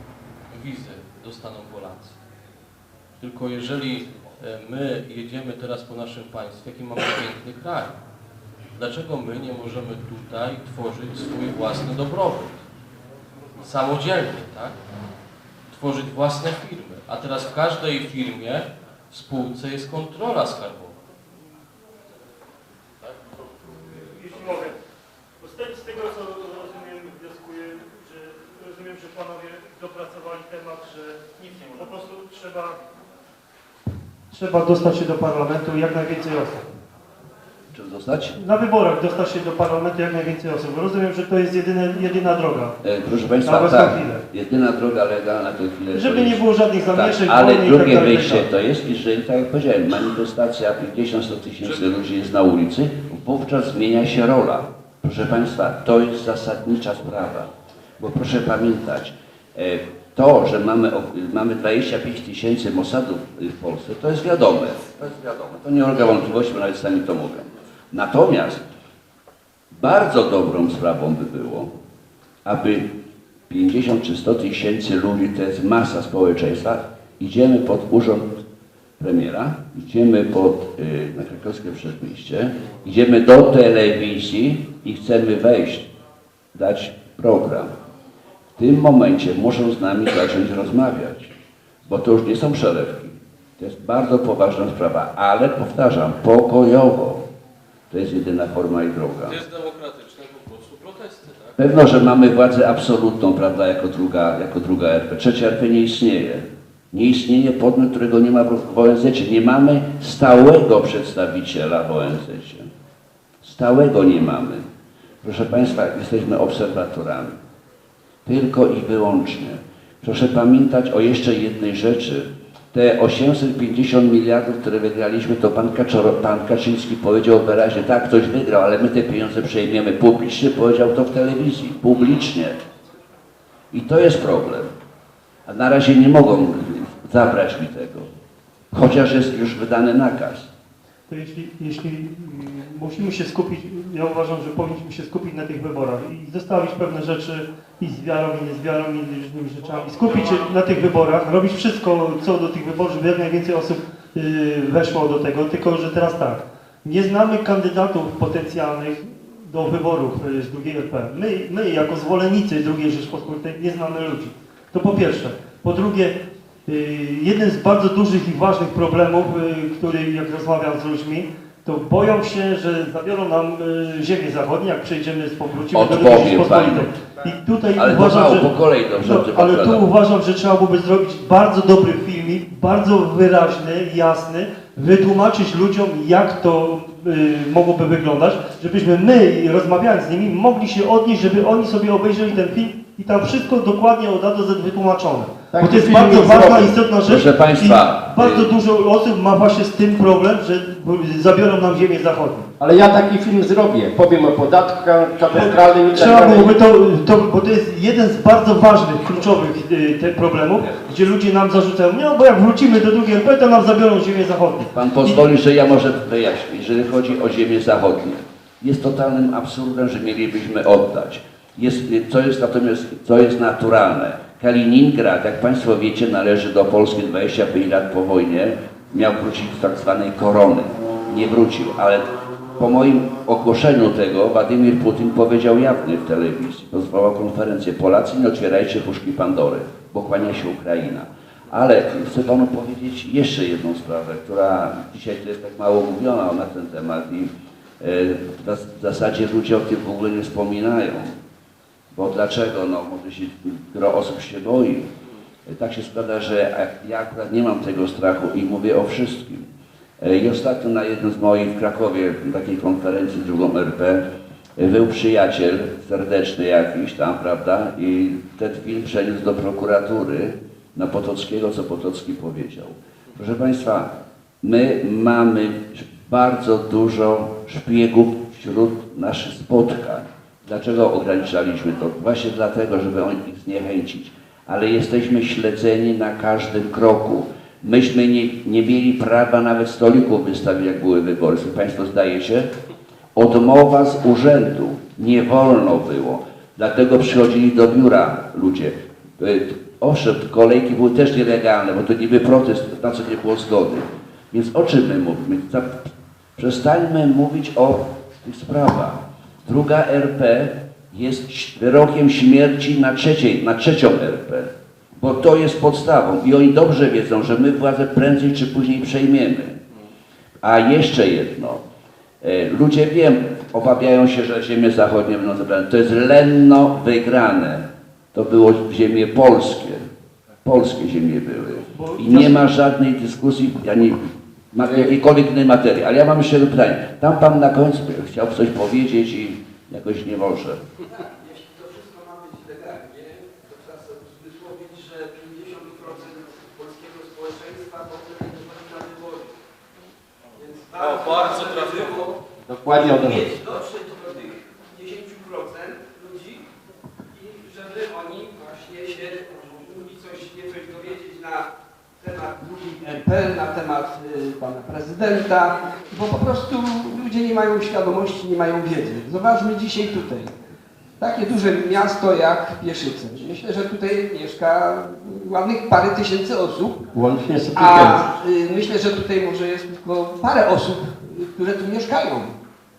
wizy dostaną Polacy. Tylko jeżeli y, my jedziemy teraz po naszym państwie, jaki mamy piękny kraj, dlaczego my nie możemy tutaj tworzyć swój własny dobrobyt? Samodzielnie, tak? Tworzyć własne firmy. A teraz w każdej firmie, w spółce jest kontrola skarbowa. Jeśli mogę. Bo z, te, z tego co rozumiem, wnioskuję, że rozumiem, że panowie dopracowali temat, że po prostu trzeba Trzeba dostać się do parlamentu jak najwięcej osób. Czym zostać? Na wyborach dostać się do parlamentu jak najwięcej osób. Rozumiem, że to jest jedyne, jedyna droga. E, proszę Państwa, tak, jedyna droga legalna to chwilę. Żeby jest- nie było żadnych Tak, zamieszek, ale wojny i drugie tak tak wyjście to jest, jeżeli tak jak powiedziałem, manifestacja 50-100 tysięcy ludzi jest na ulicy, wówczas zmienia się rola. Proszę Państwa, to jest zasadnicza sprawa, bo proszę pamiętać, e, to, że mamy, mamy 25 tysięcy Mossadów w Polsce, to jest wiadome, to jest wiadome, to nie ulega wątpliwości, bo nawet sami to mówią. Natomiast bardzo dobrą sprawą by było, aby 50 czy 100 tysięcy ludzi, to jest masa społeczeństwa, idziemy pod urząd premiera, idziemy pod, y, na krakowskie przedmieście, idziemy do telewizji i chcemy wejść, dać program. W tym momencie muszą z nami zacząć rozmawiać, bo to już nie są przelewki. To jest bardzo poważna sprawa, ale powtarzam, pokojowo. To jest jedyna forma i droga. To jest demokratyczne po prostu protesty, tak? Pewno, że mamy władzę absolutną, prawda, jako druga, jako druga RP. Trzecia RP nie istnieje. Nie istnieje podmiot, którego nie ma w ONZ. Nie mamy stałego przedstawiciela w ONZ. Stałego nie mamy. Proszę Państwa, jesteśmy obserwatorami. Tylko i wyłącznie. Proszę pamiętać o jeszcze jednej rzeczy. Te 850 miliardów, które wygraliśmy, to pan, Kaczor, pan Kaczyński powiedział wyraźnie, tak, ktoś wygrał, ale my te pieniądze przejmiemy publicznie. Powiedział to w telewizji, publicznie. I to jest problem. A na razie nie mogą zabrać mi tego. Chociaż jest już wydany nakaz. To jeśli, jeśli mm, musimy się skupić, ja uważam, że powinniśmy się skupić na tych wyborach i zostawić pewne rzeczy i z wiarą, i nie z wiarą, i różnymi rzeczami. Skupić się na tych wyborach, robić wszystko, co do tych wyborów, żeby jak najwięcej osób yy, weszło do tego, tylko że teraz tak, nie znamy kandydatów potencjalnych do wyborów yy, z drugiej RP. My, my jako zwolennicy drugiej Rzeczpospolitej nie znamy ludzi. To po pierwsze. Po drugie, Y, Jeden z bardzo dużych i ważnych problemów, y, który jak rozmawiam z ludźmi, to boją się, że zabiorą nam y, ziemię zachodnią, jak przejdziemy z powrócimy do Odpowiem II Rzeczpospolitej. I tutaj Ale to uważam, mało że, po kolei dobrze, no, ale tu uważam, że trzeba byłoby zrobić bardzo dobry filmik, bardzo wyraźny, jasny, wytłumaczyć ludziom, jak to y, mogłoby wyglądać, żebyśmy my, rozmawiając z nimi, mogli się odnieść, żeby oni sobie obejrzeli ten film i tam wszystko dokładnie od A do Z wytłumaczone. Taki Bo to jest bardzo ważna, istotna rzecz. Proszę państwa, I bardzo y- dużo osób ma właśnie z tym problem, że zabiorą nam ziemię zachodnią. Ale ja taki film zrobię. Powiem o podatkach katastralnym i tak Trzeba dalej. byłoby to, to, bo to jest jeden z bardzo ważnych, kluczowych y, te problemów, gdzie ludzie nam zarzucają, no bo jak wrócimy do drugiej RP, to nam zabiorą ziemię zachodnią. Pan pozwoli, że ja może wyjaśnię. Jeżeli chodzi o ziemię zachodnie, jest totalnym absurdem, że mielibyśmy oddać. Jest, co jest natomiast, co jest naturalne. Kaliningrad, jak Państwo wiecie, należy do Polski 25 lat po wojnie. Miał wrócić z tak zwanej korony. Nie wrócił, ale po moim ogłoszeniu tego Władimir Putin powiedział jawnie w telewizji, pozwalał konferencję, Polacy nie otwierajcie puszki Pandory, bo kłania się Ukraina. Ale chcę Panu powiedzieć jeszcze jedną sprawę, która dzisiaj to jest tak mało mówiona na ten temat i e, w zasadzie ludzie o tym w ogóle nie wspominają. Bo dlaczego? No może się, gro osób się boi. Tak się składa, że ja akurat nie mam tego strachu i mówię o wszystkim. E, I ostatnio na jednym z moich w Krakowie, takiej konferencji drugą RP, e, był przyjaciel serdeczny jakiś tam, prawda? I ten film przeniósł do prokuratury na Potockiego, co Potocki powiedział. Proszę Państwa, my mamy bardzo dużo szpiegów wśród naszych spotkań. Dlaczego ograniczaliśmy to? Właśnie dlatego, żeby ich zniechęcić. Ale jesteśmy śledzeni na każdym kroku. Myśmy nie, nie mieli prawa nawet stolików wystawić, jak były wybory. Państwo zdajecie? Odmowa z urzędu. Nie wolno było. Dlatego przychodzili do biura ludzie. Y, Owszem, kolejki były też nielegalne, bo to niby protest, na co nie było zgody. Więc o czym my mówimy? Przestańmy mówić o tych sprawach. Druga RP jest wyrokiem śmierci na, trzeciej, na trzecią RP, bo to jest podstawą i oni dobrze wiedzą, że my władzę prędzej czy później przejmiemy. A jeszcze jedno. E, Ludzie wiem, obawiają się, że ziemie zachodnie będą zabrane. To jest lenno wygrane. To było ziemie polskie. Polskie ziemie były. I nie ma żadnej dyskusji, ani jakiejkolwiek innej materii. Ale ja mam jeszcze jedno pytanie. Tam pan na końcu chciał coś powiedzieć i jakoś nie może. Jeśli to wszystko ma być legalnie, to trzeba sobie uzmysłowić, że 50% polskiego społeczeństwa potem nie chodzi na wybory. Więc bardzo ważne trafiowo. było Dokładnie o to chodzi. mieć, dotrzeć do tych 10% ludzi i żeby oni właśnie się mogli coś, nie coś dowiedzieć na temat drugiej RP, na temat y, pana prezydenta, bo po prostu ludzie nie mają świadomości, nie mają wiedzy. Zobaczmy dzisiaj tutaj. Takie duże miasto jak Pieszyce. Myślę, że tutaj mieszka ładnych parę tysięcy osób, Łącznie z a y, myślę, że tutaj może jest tylko parę osób, które tu mieszkają.